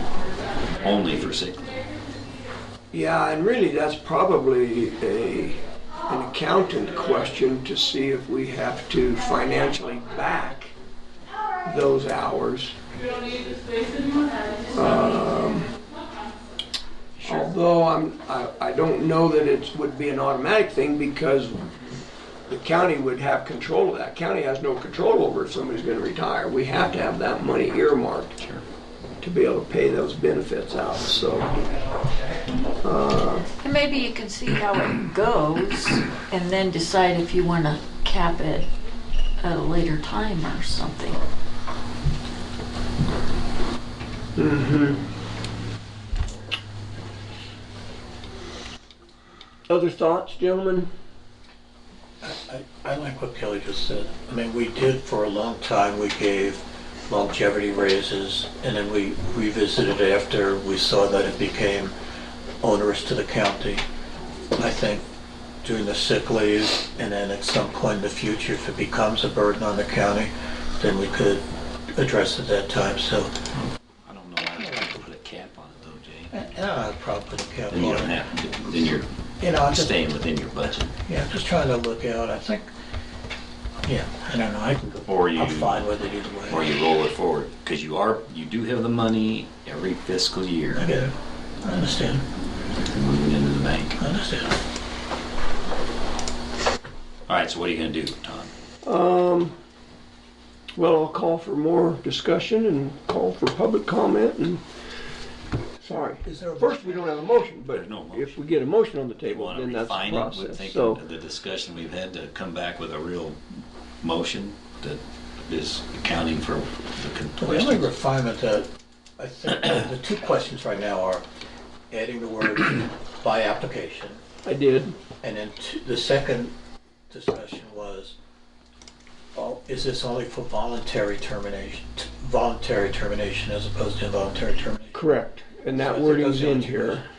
only for sick leave. Yeah, and really, that's probably a, an accountant question to see if we have to financially back those hours. Um, Although I'm, I, I don't know that it would be an automatic thing because the county would have control of that. County has no control over if somebody's gonna retire. We have to have that money earmarked Sure. to be able to pay those benefits out, so. And maybe you can see how it goes and then decide if you want to cap it at a later time or something. Other thoughts, gentlemen? I- I like what Kelly just said. I mean, we did for a long time, we gave longevity raises, and then we revisited after we saw that it became onerous to the county. I think doing the sick leave, and then at some point in the future, if it becomes a burden on the county, then we could address it that time, so. I don't know why you have to put a cap on it though, Jay. Yeah, I'd probably count Then you don't on it. have to, then you're You know, I'm just, staying within your budget. yeah, just trying to look out, I think, yeah, I don't know, I can go, Or you- I'm fine with it either way. Or you roll it forward, because you are, you do have the money every fiscal year I get it. I understand. moving into the bank. I understand. All right, so what are you gonna do, Tom? Um, well, I'll call for more discussion and call for public comment and, sorry. Is there a- First, we don't have a motion, but There's no motion. if we get a motion on the You table, want to then that's the refine it with process. thinking So, of the discussion we've had to come back with a real motion that is accounting for the con- The only questions. refinement that, I think, the two questions right now are adding the word by application, I did. and then t- the second discussion was, oh, is this only for voluntary termination, t- voluntary termination as opposed to involuntary termination? Correct. And So I that think wording's those are in the two here.